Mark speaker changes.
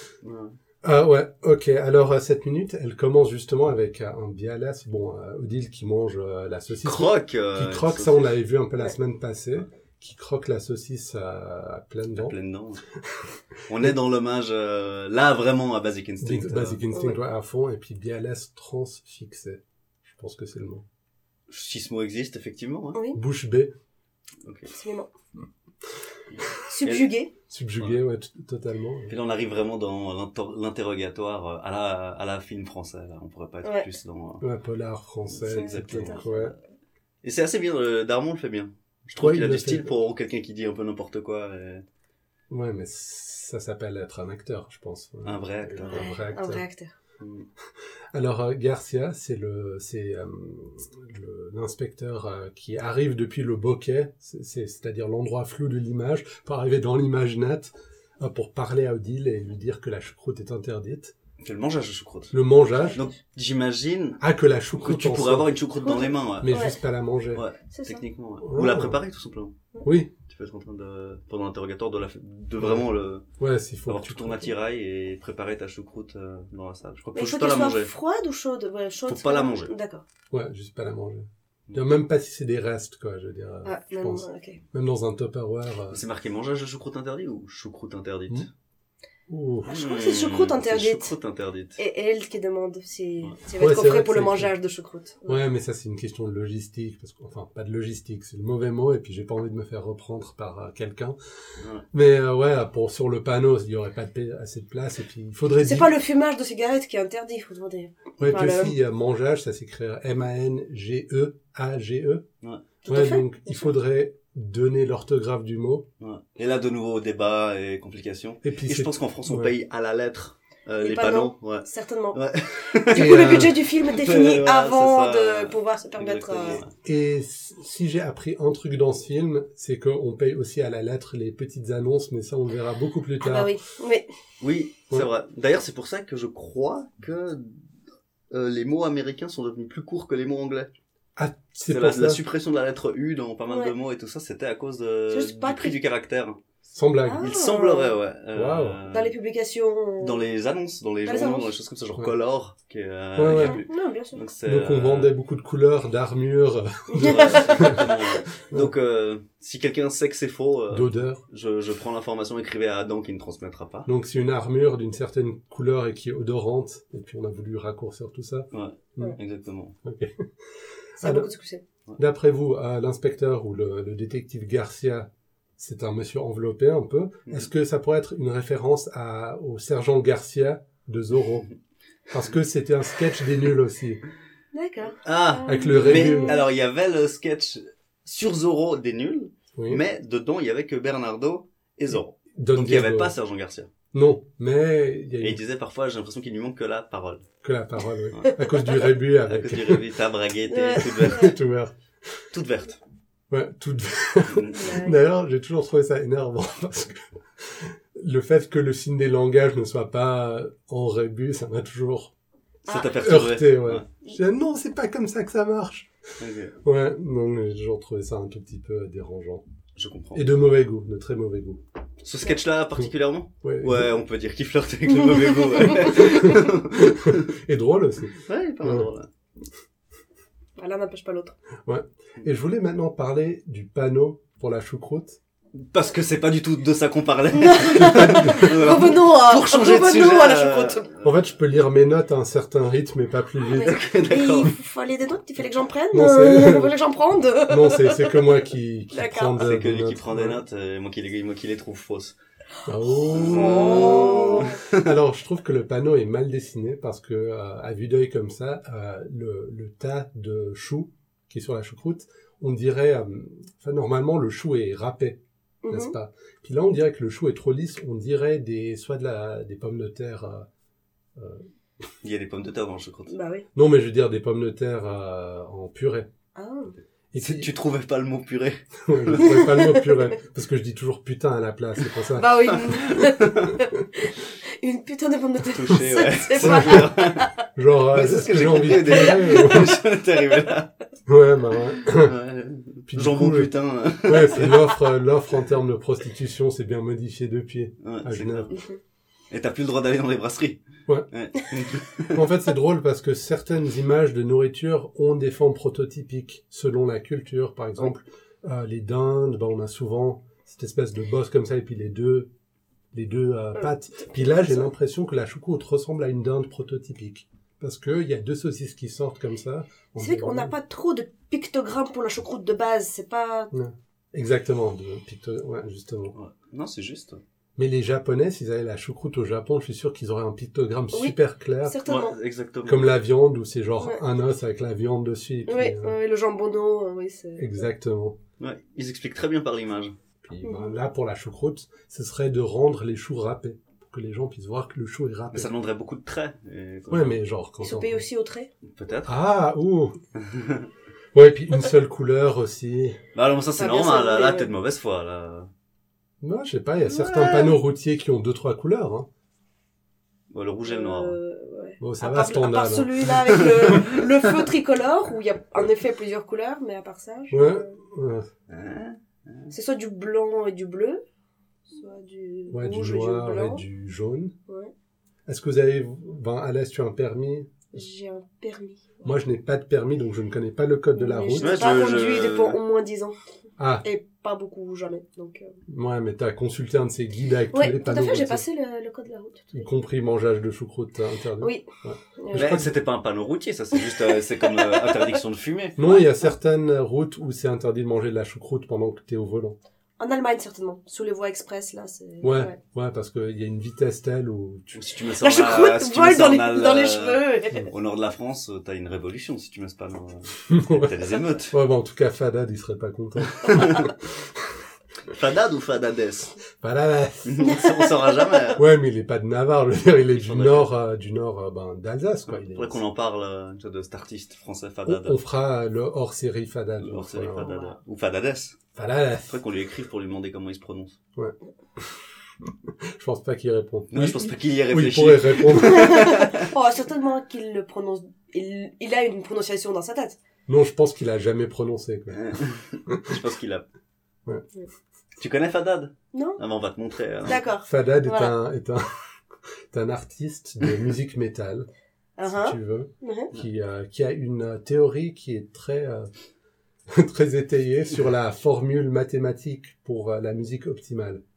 Speaker 1: Ouais.
Speaker 2: Ah ouais, ok. Alors, euh, cette minute, elle commence justement avec euh, un bialas. Bon, euh, Odile qui mange euh, la saucisse.
Speaker 1: Croque euh,
Speaker 2: qui croque,
Speaker 1: une
Speaker 2: ça on
Speaker 1: saucisse
Speaker 2: l'avait vu un peu la
Speaker 3: Ouais.
Speaker 2: semaine passée. Qui croque la saucisse euh, à pleines dents.
Speaker 1: pleine dent. on est dans l'hommage, euh, là vraiment, à Basic Instinct. euh.
Speaker 2: Big- Basic Instinct
Speaker 3: Ouais.
Speaker 2: ouais, à fond. Et puis bialas transfixé. Je pense que c'est le mot.
Speaker 1: Euh, Si ce mot existe, effectivement. hein.
Speaker 3: Oui,
Speaker 2: Bouche bée,
Speaker 1: Ok.
Speaker 3: absolument. Subjugué.
Speaker 2: subjuguée, ouais, t- totalement.
Speaker 1: Puis là, on arrive vraiment dans l'inter- l'interrogatoire euh, à la, à la film français. Là. On pourrait pas être
Speaker 3: Ouais.
Speaker 1: plus dans. euh.
Speaker 2: Ouais, polar français.
Speaker 1: C'est
Speaker 2: etc.
Speaker 1: exactement.
Speaker 2: Ouais.
Speaker 1: Et c'est assez bien. euh, Darmon le fait bien. Je trouve
Speaker 2: Ouais,
Speaker 1: qu'il
Speaker 2: il
Speaker 1: a
Speaker 2: le
Speaker 1: du
Speaker 2: fait.
Speaker 1: style pour quelqu'un qui dit un peu n'importe quoi. euh, et
Speaker 2: ouais, mais ça s'appelle être un acteur, je pense.
Speaker 1: Un vrai acteur.
Speaker 2: Un vrai
Speaker 3: Un
Speaker 2: acteur.
Speaker 3: vrai acteur.
Speaker 1: Mm.
Speaker 2: Alors euh, Garcia, c'est le c'est euh, le- l'inspecteur euh, qui arrive depuis le bokeh, c'est- c'est- c'est-à-dire l'endroit flou de l'image, pour arriver dans l'image nette euh, pour parler à Odile et lui dire que la choucroute est interdite.
Speaker 1: C'est le mangeage de choucroute.
Speaker 2: Le mangeage,
Speaker 1: Donc, j'imagine
Speaker 2: ah que la
Speaker 1: que
Speaker 2: choucroute
Speaker 1: tu
Speaker 2: en
Speaker 1: pourrais
Speaker 2: sort,
Speaker 1: avoir une choucroute dans les mains, ouais.
Speaker 2: mais
Speaker 3: Ouais.
Speaker 2: juste pas la manger.
Speaker 1: Ouais,
Speaker 3: C'est ça.
Speaker 1: techniquement. ouais.
Speaker 2: Ouais.
Speaker 1: Ou la préparer, tout simplement.
Speaker 2: Oui,
Speaker 1: Tu peux être en train de, pendant l'interrogatoire, de, la, de vraiment le,
Speaker 2: ouais, s'il faut.
Speaker 1: avoir
Speaker 2: que
Speaker 1: tout
Speaker 2: tu
Speaker 1: ton attirail et préparer ta choucroute euh, dans la salle. Je crois qu'il faut
Speaker 3: Mais il faut
Speaker 1: juste pas
Speaker 3: qu'elle
Speaker 1: la
Speaker 3: soit
Speaker 1: manger.
Speaker 3: froide ou chaude ouais, chaude,
Speaker 1: Faut
Speaker 3: c'est
Speaker 1: pas la
Speaker 3: bon.
Speaker 1: manger.
Speaker 3: D'accord.
Speaker 2: Ouais, juste pas la manger. Je veux dire, Même pas si c'est des restes, quoi. Je veux dire, euh,
Speaker 3: Ah,
Speaker 2: je
Speaker 3: non,
Speaker 2: pense.
Speaker 3: non, ok.
Speaker 2: Même dans un Tupperware. euh,
Speaker 1: C'est marqué mangeage de choucroute interdit ou choucroute interdite
Speaker 2: Mm. ouh.
Speaker 3: Ah, Je crois que c'est choucroute
Speaker 1: Hmm,
Speaker 3: interdite.
Speaker 1: Choucroute interdite.
Speaker 3: Et et elle qui demande
Speaker 1: Ouais.
Speaker 3: si si elle va
Speaker 2: Ouais,
Speaker 3: être
Speaker 2: c'est vrai
Speaker 3: coffrée
Speaker 2: que
Speaker 3: pour le
Speaker 2: c'est-
Speaker 3: mangeage de choucroute.
Speaker 2: Ouais, mais ça, c'est une question de logistique. Parce que, enfin, pas de logistique, c'est le mauvais mot, et puis j'ai pas envie de me faire reprendre par euh, quelqu'un.
Speaker 1: Ouais.
Speaker 2: Mais euh, ouais, pour, sur le panneau, il y aurait pas de pla- assez de place, et puis il faudrait
Speaker 3: C'est
Speaker 2: dire.
Speaker 3: pas le fumage de cigarette qui est interdit, il faut demander.
Speaker 2: Ouais, puis
Speaker 3: Voilà.
Speaker 2: aussi, euh, mangeage, ça s'écrit E M-A-N-G-E-A-G-E.
Speaker 3: Tout à
Speaker 2: Ouais,
Speaker 3: fait.
Speaker 2: donc il faudrait donner l'orthographe du mot.
Speaker 1: Ouais. Et là, de nouveau, débat et complications.
Speaker 2: Et puis
Speaker 1: Et je
Speaker 2: c'est.
Speaker 1: pense qu'en France, on
Speaker 2: ouais.
Speaker 1: paye à la lettre. Euh,
Speaker 3: Les
Speaker 1: les
Speaker 3: panneaux.
Speaker 1: panneaux, ouais.
Speaker 3: certainement.
Speaker 1: Ouais.
Speaker 3: Du coup,
Speaker 2: Et,
Speaker 3: le
Speaker 2: euh,
Speaker 3: budget du film est défini
Speaker 1: voilà,
Speaker 3: avant
Speaker 1: c'est ça.
Speaker 3: de pouvoir se permettre.
Speaker 1: Exactement,
Speaker 3: euh,
Speaker 1: ouais.
Speaker 2: Et si j'ai appris un truc dans ce film, c'est qu'on paye aussi à la lettre les petites annonces, mais ça on le verra beaucoup plus
Speaker 3: Ah bah
Speaker 2: tard.
Speaker 3: oui, mais
Speaker 1: Oui,
Speaker 2: Ouais.
Speaker 1: c'est vrai. D'ailleurs, c'est pour ça que je crois que euh, les mots américains sont devenus plus courts que les mots anglais.
Speaker 2: Ah, c'est
Speaker 1: C'est la,
Speaker 2: pour
Speaker 1: la
Speaker 2: ça,
Speaker 1: suppression de la lettre U dans pas mal
Speaker 3: Ouais.
Speaker 1: de mots et tout ça, c'était à cause de,
Speaker 3: C'est juste pas
Speaker 1: du prix
Speaker 3: que-
Speaker 1: du caractère.
Speaker 2: sans blague.
Speaker 3: Ah.
Speaker 1: Il semblerait, ouais. Euh,
Speaker 3: dans les publications. euh,
Speaker 1: dans les annonces, dans les
Speaker 3: Dans les
Speaker 1: journaux,
Speaker 3: annonces.
Speaker 1: dans les choses comme ça, genre
Speaker 2: Ouais.
Speaker 1: Color. Qui, est, euh,
Speaker 2: Ouais, ouais.
Speaker 1: qui est plus-
Speaker 3: Non, bien sûr.
Speaker 1: Donc, c'est,
Speaker 2: Donc on
Speaker 1: euh,
Speaker 2: vendait beaucoup de couleurs, d'armures, euh,
Speaker 1: ouais, exactement, ouais. Donc, euh, si quelqu'un sait que c'est faux, euh,
Speaker 2: d'odeurs.
Speaker 1: je, je prends l'information, écrivez à Adam qui ne transmettra pas.
Speaker 2: Donc c'est une armure d'une certaine couleur et qui est odorante. Et puis on a voulu raccourcir tout ça.
Speaker 1: Exactement.
Speaker 2: Ok.
Speaker 3: Ça a
Speaker 2: Ah,
Speaker 3: beaucoup de succès.
Speaker 2: D'après vous, euh, l'inspecteur ou le, le détective Garcia, c'est un monsieur enveloppé un peu.
Speaker 1: Mhm.
Speaker 2: Est-ce que ça pourrait être une référence à, au sergent Garcia de Zorro Parce que c'était un sketch des nuls aussi.
Speaker 3: D'accord.
Speaker 1: Ah!
Speaker 2: Avec le régime.
Speaker 1: Mais, alors, il y avait le sketch sur Zorro des nuls,
Speaker 2: Oui.
Speaker 1: mais dedans, il y avait que Bernardo et Zorro.
Speaker 2: Don
Speaker 1: Donc, il n'y avait
Speaker 2: Diego.
Speaker 1: pas Sergent Garcia.
Speaker 2: Non, mais il y a
Speaker 1: Et il
Speaker 2: eu
Speaker 1: disait parfois, j'ai l'impression qu'il lui manque que la parole.
Speaker 2: que la parole, oui.
Speaker 1: Ouais.
Speaker 2: à cause du rébut
Speaker 1: À
Speaker 2: avec
Speaker 1: cause du rébut, ta braguette,
Speaker 3: Ouais.
Speaker 1: toute verte.
Speaker 2: tout vert.
Speaker 1: Toute verte.
Speaker 2: Ouais, tout
Speaker 1: Mm.
Speaker 2: D'ailleurs, j'ai toujours trouvé ça énervant parce que le fait que le signe des langages ne soit pas en rébus, ça m'a toujours
Speaker 1: Ça
Speaker 3: Ah.
Speaker 1: t'a perturbé.
Speaker 2: heurté. Ouais.
Speaker 1: Ouais.
Speaker 2: Je dis, non, c'est pas comme ça que ça marche.
Speaker 1: Ok.
Speaker 2: Ouais, non, mais j'ai toujours trouvé ça un tout petit peu dérangeant
Speaker 1: Je comprends.
Speaker 2: et de mauvais goût, de très mauvais goût.
Speaker 1: Ce sketch-là particulièrement
Speaker 2: Ouais.
Speaker 1: Ouais, on peut dire qu'il flirte avec le mauvais goût. Ouais,
Speaker 2: Et drôle aussi.
Speaker 1: ouais il est pas mal
Speaker 2: Ouais.
Speaker 1: drôle. hein.
Speaker 3: Bah, L'un n'empêche pas l'autre.
Speaker 2: Et je voulais maintenant parler du panneau pour la choucroute.
Speaker 1: Parce que c'est pas du tout de ça qu'on parlait. Alors,
Speaker 3: Revenons à,
Speaker 1: pour changer de
Speaker 3: revenons
Speaker 1: sujet.
Speaker 3: à la choucroute.
Speaker 1: euh,
Speaker 2: En fait, je peux lire mes notes à un certain rythme, mais pas plus
Speaker 3: Ah
Speaker 2: vite.
Speaker 1: ok,
Speaker 3: Et
Speaker 1: euh, D'accord.
Speaker 3: il fallait des notes, il fallait que j'en prenne.
Speaker 2: Non,
Speaker 3: Non,
Speaker 2: c'est-
Speaker 3: il fallait que j'en prenne.
Speaker 2: Non, c'est c'est que moi qui, qui
Speaker 3: D'accord.
Speaker 2: prends de-
Speaker 1: C'est que
Speaker 2: des
Speaker 1: lui qui
Speaker 2: notes.
Speaker 1: prend des notes, euh, moi qui les, moi qui les trouve fausses.
Speaker 2: Oh.
Speaker 3: Oh.
Speaker 2: Alors, je trouve que le panneau est mal dessiné parce que euh, à vue d'œil comme ça, euh, le, le tas de choux qui est sur la choucroute, on dirait, euh, enfin normalement le chou est râpé, n'est-ce
Speaker 3: Mhm.
Speaker 2: pas Puis là, on dirait que le chou est trop lisse. On dirait des soit de la des pommes de terre. euh,
Speaker 1: Il y a des pommes de terre dans le choucroute.
Speaker 3: Bah oui.
Speaker 2: non, mais je veux dire des pommes de terre euh, en purée.
Speaker 3: Ah.
Speaker 2: Et
Speaker 1: Si
Speaker 2: puis,
Speaker 1: tu trouvais pas le mot purée.
Speaker 2: je trouvais pas le mot purée parce que je dis toujours putain à la place. C'est pour ça.
Speaker 3: Bah oui. Une putain de pomme de terre.
Speaker 1: Touché, ouais.
Speaker 3: C'est
Speaker 1: C'est
Speaker 3: pas.
Speaker 2: Genre,
Speaker 1: Bah,
Speaker 2: euh,
Speaker 1: c'est ce que
Speaker 2: j'ai
Speaker 1: j'ai
Speaker 2: envie de
Speaker 1: compris au
Speaker 2: pleurer.
Speaker 1: T'es arrivé là.
Speaker 2: Ouais, bah ouais.
Speaker 1: Ouais.
Speaker 2: Puis du
Speaker 1: Jambon
Speaker 2: coup, euh,
Speaker 1: putain. euh.
Speaker 2: Ouais, c'est l'offre, euh, l'offre en termes de prostitution, c'est bien modifié depuis.
Speaker 1: Ouais,
Speaker 2: Ah,
Speaker 1: c'est
Speaker 2: génial.
Speaker 1: clair. Et t'as plus le droit d'aller dans les brasseries.
Speaker 2: Ouais.
Speaker 1: ouais.
Speaker 2: En fait, c'est drôle parce que certaines images de nourriture ont des formes prototypiques selon la culture. Par exemple, euh, les dindes, ben, on a souvent cette espèce de bosse comme ça et puis les deux, les deux euh, pattes. Puis là, j'ai l'impression que la choucroute ressemble à une dinde prototypique. Parce que il y a deux saucisses qui sortent comme ça.
Speaker 3: C'est vrai qu'on n'a pas trop de pictogrammes pour la choucroute de base. C'est pas.
Speaker 2: Exactement, de picto- ouais, justement.
Speaker 1: Ouais. Non, c'est juste.
Speaker 2: Mais les Japonais, s'ils avaient la choucroute au Japon, je suis sûr qu'ils auraient un pictogramme
Speaker 3: Oui.
Speaker 2: super clair.
Speaker 3: Certainement.
Speaker 1: Ouais, exactement.
Speaker 2: Comme la viande, où c'est genre
Speaker 3: Ouais.
Speaker 2: un os avec la viande dessus. et puis,
Speaker 3: Oui,
Speaker 2: euh,
Speaker 3: oui, le jambonneau, euh, oui, c'est.
Speaker 2: Exactement.
Speaker 1: Ouais, ils expliquent très bien par l'image.
Speaker 2: Puis
Speaker 3: Mhm.
Speaker 2: ben, là, pour la choucroute, ce serait de rendre les choux râpés, pour que les gens puissent voir que le chou est râpé.
Speaker 1: Mais ça demanderait beaucoup de traits. et-
Speaker 2: Ouais, mais genre quand
Speaker 3: Ils sont
Speaker 2: on-
Speaker 3: payés aussi au trait.
Speaker 1: Peut-être.
Speaker 2: Ah, ouh Ouais, puis une seule couleur aussi.
Speaker 1: Bah alors ça c'est
Speaker 3: Ah, bien
Speaker 1: normal,
Speaker 3: sûr,
Speaker 1: là,
Speaker 3: oui,
Speaker 1: là
Speaker 3: oui.
Speaker 1: t'es de mauvaise foi, là.
Speaker 2: Moi, je sais pas, il y a certains panneaux routiers qui ont deux, trois couleurs. Hein.
Speaker 1: Bon, Bah, le rouge et le noir.
Speaker 3: Euh, ouais.
Speaker 2: Bon, ça
Speaker 3: à,
Speaker 2: va,
Speaker 3: part,
Speaker 2: ce
Speaker 3: à part
Speaker 2: standard. hein.
Speaker 3: celui-là avec le, le feu tricolore, où il y a en effet plusieurs couleurs, mais à part ça, je-
Speaker 2: Ouais. Ouais.
Speaker 1: Hein
Speaker 3: c'est soit du blanc et du bleu, soit du
Speaker 2: Ouais, du
Speaker 3: rouge et du
Speaker 2: noir
Speaker 3: blanc.
Speaker 2: et du jaune.
Speaker 3: Ouais.
Speaker 2: Est-ce que vous avez... Ben, Alès, tu as un permis
Speaker 3: J'ai un permis.
Speaker 2: Moi, je n'ai pas de permis, donc je ne connais pas le code de la
Speaker 3: Mais
Speaker 2: route.
Speaker 3: Je n'ai
Speaker 1: Ouais,
Speaker 3: pas
Speaker 1: je-
Speaker 3: conduit
Speaker 1: je-
Speaker 3: depuis au moins 10 ans,
Speaker 2: Ah,
Speaker 3: et pas beaucoup jamais. Donc, euh,
Speaker 2: ouais, mais t'as consulté un de ces guides avec tous les
Speaker 3: Ouais, tout
Speaker 2: panneaux
Speaker 3: à fait, j'ai
Speaker 2: routiers.
Speaker 3: passé le, le code de la route. tout à
Speaker 2: y
Speaker 3: fait.
Speaker 2: compris mangeage de choucroute euh, interdit.
Speaker 3: Oui.
Speaker 2: Ouais.
Speaker 3: Euh,
Speaker 1: Mais c'était pas un panneau routier, ça c'est juste, euh, c'est comme euh, interdiction de fumer.
Speaker 2: Non, il y a certaines routes où c'est interdit de manger de la choucroute pendant que t'es au volant.
Speaker 3: En Allemagne, certainement. Sous les voies express, là, c'est.
Speaker 2: Ouais, ouais, parce qu'il y a une vitesse telle où tu...
Speaker 1: Si tu mets ça en-
Speaker 3: La
Speaker 1: euh, si
Speaker 3: choucroute
Speaker 1: tu mets
Speaker 3: vole
Speaker 1: ça
Speaker 3: dans
Speaker 1: en
Speaker 3: les,
Speaker 1: al-
Speaker 3: dans les
Speaker 1: euh,
Speaker 3: cheveux.
Speaker 1: Au nord de la France, euh, t'as une révolution si tu mets ce panneau. euh,
Speaker 2: ouais,
Speaker 1: T'as des émeutes.
Speaker 2: bah, en tout cas, Fadad, il serait pas content.
Speaker 1: Fadad ou Fadades
Speaker 2: Pas là, là.
Speaker 1: On s- on saura jamais. hein.
Speaker 2: Ouais, mais il est pas de Navarre, je veux dire, il est du
Speaker 1: J'en ai-
Speaker 2: nord, euh, du nord, euh, ben, d'Alsace, quoi. Il est-
Speaker 1: Faudrait qu'on en parle euh, tu vois, de cet artiste français
Speaker 2: on,
Speaker 1: Fadad.
Speaker 2: on fera le hors-série Fadad. oh,
Speaker 1: Ou Marcel
Speaker 2: Voilà.
Speaker 1: Fadad. Ou Fadades.
Speaker 2: Fadad.
Speaker 1: Faudrait qu'on lui écrive pour lui demander comment il se prononce.
Speaker 2: Je pense pas qu'il répond.
Speaker 1: Non, je pense pas qu'il y ait
Speaker 2: Oui, il
Speaker 1: réfléchi.
Speaker 2: pourrait répondre.
Speaker 3: Oh, certainement qu'il le prononce. Il, il a une prononciation dans sa tête.
Speaker 2: non, je pense qu'il a jamais prononcé, quoi.
Speaker 1: je pense qu'il a.
Speaker 2: Ouais.
Speaker 1: Tu connais Fadad
Speaker 3: Non
Speaker 1: Ah, ben, on va te montrer. alors.
Speaker 3: D'accord.
Speaker 2: Fadad est
Speaker 3: Voilà.
Speaker 2: un, est un, est un artiste de musique métal, si
Speaker 3: Uh-huh.
Speaker 2: tu veux,
Speaker 3: Mhm.
Speaker 2: qui, euh, qui a une euh, théorie qui est très, euh, très étayée sur la formule mathématique pour euh, la musique optimale.